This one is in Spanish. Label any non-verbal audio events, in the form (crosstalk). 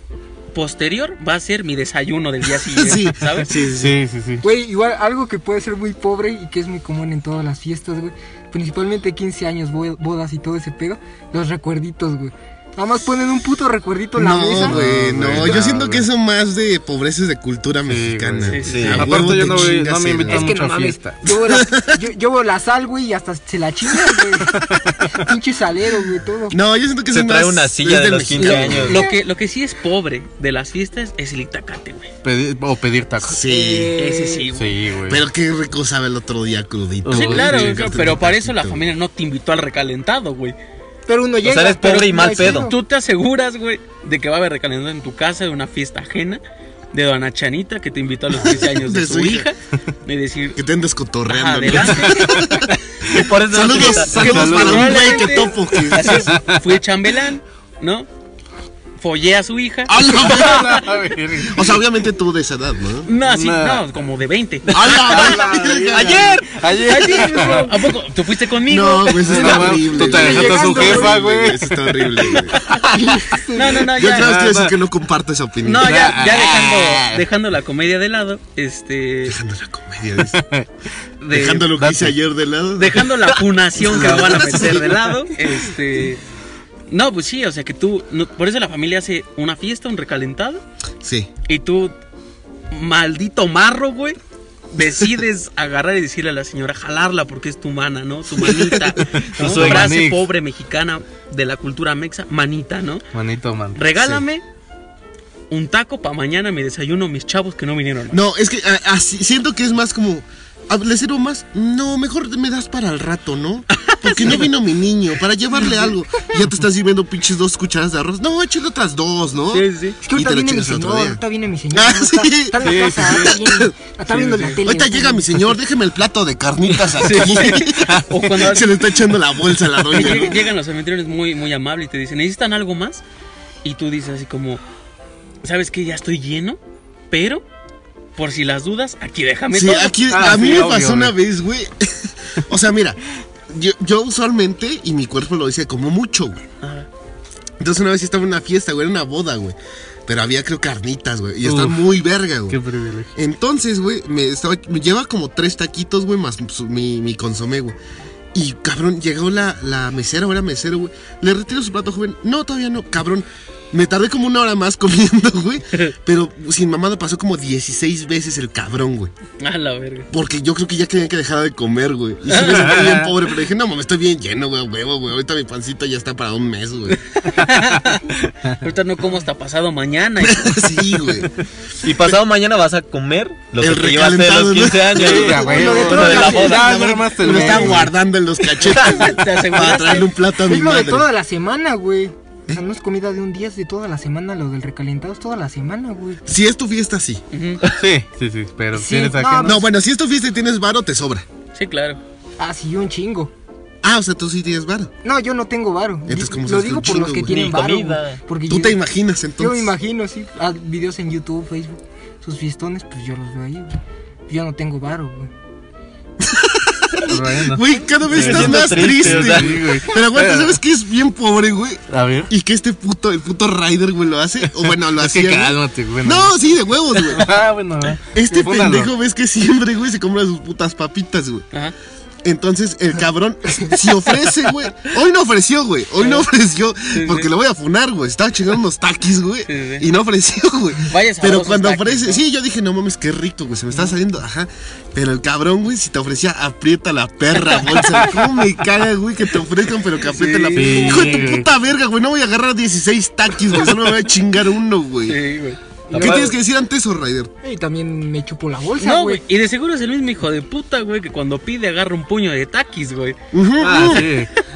posterior va a ser mi desayuno del día siguiente, Sí, ¿sabes? sí, sí, sí. Sí, sí, sí. Güey, igual algo que puede ser muy pobre y que es muy común en todas las fiestas, güey. Principalmente 15 años, bo- bodas y todo ese pedo. Los recuerditos, güey. Nada más ponen un puto recuerdito en la mesa. No, güey, No, no. güey, Yo no, siento güey. que eso más de pobreces de cultura mexicana. güey, A sí, sí. huevo Aparte, te yo no voy- chingas no me el- invitan. Es que mucha no mames, fiesta. yo (laughs) veo, la, yo- yo veo la sal, güey, y hasta se la (laughs) chinga, güey. Pinche salero, güey, todo. No, yo siento que Se eso trae más una silla es de del los 15 mexicano. años. Lo que, lo que sí es pobre de las fiestas es el itacate, güey. Pedir- o pedir tacos. Sí. Ese sí, güey. Sí, güey. Pero qué rico sabe el otro día crudito. Sí, Uy, claro, sí, o sea, pero para eso la familia no te invitó al recalentado, güey. Eh, Pero uno llega. sea, eres pero pobre y no mal es pedo. uno. Tú te aseguras, güey, de que va a haber recalentado en tu casa de una fiesta ajena de Dona Chanita que te invitó a los 15 años de, De su su hija. Y decir, (laughs) Que te andes cotorreando. "Ajá, ¿no? adelante. Y (laughs) por eso no te Saludos, gusta. saludos para un güey que Probablemente- topo. Que... Así es, fui chambelán, ¿no? Follé a su hija. ¡A la verga! (laughs) A ver. O sea, obviamente tú de esa edad, (laughs) ¿no? No, así, Nah. no, como de 20. ¡A la verga! ¡Ayer! Ayer. ¿A poco? ¿Tú fuiste conmigo? No, güey, eso está No, horrible. tú te güey. dejaste a su Está jefa, horrible, güey. Eso está horrible, güey. no, no, no, Yo ya. claro no, quiero decir no. que no comparto esa opinión. No, ya, ya dejando, dejando la comedia de lado, este. Dejando la comedia, dice. de- Dejando lo que hice ayer de lado. dejando la punación que me van a meter de lado, este. No, pues sí, o sea que tú. no- por eso la familia hace una fiesta, un recalentado, Sí. y tú, maldito marro, güey, decides agarrar y decirle a la señora, jalarla porque es tu mana, ¿no? Tu manita. ¿no? soy Frase manix. pobre mexicana de la cultura mexa, manita, ¿no? Manito, man. Regálame un taco para mañana mi desayuno, mis chavos que no vinieron. No, es que ah, así, siento que es más como. ah, ¿Le sirvo más? No, mejor me das para el rato, ¿no? Porque no vino mi niño, para llevarle algo. Y ya te estás sirviendo pinches dos cucharadas de arroz. No, échale otras dos, ¿no? Sí, sí. Es que Y te ahorita lo viene mi chingas el otro señor, día. ahorita viene mi señor. Ah, ¿no? está, sí. está en la Sí, casa, sí, está bien- está viendo la tele. Ahorita llega mi señor, déjeme el plato de carnitas (laughs) aquí. O cuando- Se le está echando la bolsa a la (laughs) Y (laughs) doña, lleg- ¿no? Llegan los anfitriones muy, muy amables y te dicen, ¿necesitan algo más? Y tú dices así como, ¿sabes qué? Ya estoy lleno, pero por si las dudas, aquí déjame Sí, todo". aquí Ah, a mí sí, me obvio, pasó una obvio. vez, güey. (laughs) o sea, mira, yo, yo usualmente, y mi cuerpo lo dice, como mucho, güey. Entonces una vez estaba en una fiesta, güey, era una boda, güey. Pero había, creo, carnitas, güey. Y están Uf. muy verga, Qué güey. privilegio. Entonces, güey, me, estaba, me lleva como tres taquitos, güey, más su- mi, mi consomé, güey. Y cabrón, llegó la, la mesera, o era mesero, güey. Le retiro su plato, joven. No, todavía no, cabrón. Me tardé como una hora más (laughs) comiendo, (laughs) güey. Pero sin mamada pasó como 16 veces el cabrón, güey. (laughs) A la verga. Porque yo creo que ya querían que dejara de comer, güey. Y sí me (laughs) sentí bien pobre, pero dije, no, mames, estoy bien lleno, güey, a huevo, güey. Ahorita mi pancita ya está para un mes, (laughs) güey. Ahorita no como hasta pasado mañana. (laughs) sí, güey. Y pasado mañana vas a comer lo que El te llevaste de recalentado, los ¿no? (laughs) 15 años. Sí, a huevo. Lo de toda la la boda. Ah, no armaste el Me lo están güey. guardando en los cachetes, güey. Te Para aseguras. traerle un plato a mi Es lo de madre. ¿Eh? toda la semana, güey. O sea, no es comida de un día, es de toda la semana. Lo del recalentado es toda la semana, güey. Si es tu fiesta, sí. Sí, sí, sí. Pero Sí, tienes no, aquí. No, bueno, si es tu fiesta y tienes varo, te sobra. Sí, claro. Ah, sí, un chingo. Ah, o sea, tú sí tienes varo. No, yo no tengo varo. Entonces, ¿cómo lo se hace digo un por chingo, los que güey? tienen Ni varo. comida. güey, Porque Tú yo, te imaginas, yo me entonces. imagino, sí. Ah, videos en YouTube, Facebook. Sus fiestones, pues yo los veo ahí, güey. Yo no tengo varo, güey. Bueno. Güey, cada vez Me estás siento más triste, triste. o sea. güey. Pero aguanta, ¿sabes qué es bien pobre, güey? A ver. Y que este puto, el puto Rider, güey, lo hace. O bueno, lo (laughs) Es que hacía. güey. cálmate, güey. No, sí, de huevos, güey. Ah, bueno. va. Este Póngalo. pendejo ves que siempre, güey, se compra sus putas papitas, güey. Ajá. Entonces, el cabrón, (laughs) si ofrece, güey. Hoy no ofreció, güey. Hoy no ofreció. Porque sí. lo voy a funar, güey. Estaba chingando unos taquis, güey. Sí, sí. Y no ofreció, güey. (laughs) Vaya Pero sabrosos cuando taquis, ofrece. ¿no? Sí, yo dije, no mames, qué rico, güey. Se me está saliendo. Ajá. Pero el cabrón, güey, si te ofrecía, aprieta la perra, (laughs) bolsa. ¿Cómo me caga, güey, que te ofrezcan, pero que aprieta la perra? Sí, Hijo de tu güey. puta verga, güey. No voy a agarrar 16 taquis, güey. Solo me voy a chingar uno, güey. Sí, güey. ¿Qué tienes que decir ante eso, Ryder? Y también me chupo la bolsa, No, güey. güey. Y de seguro es el mismo hijo de puta, güey, que cuando pide agarra un puño de taquis, güey. Ujú, Ah, ujú. sí.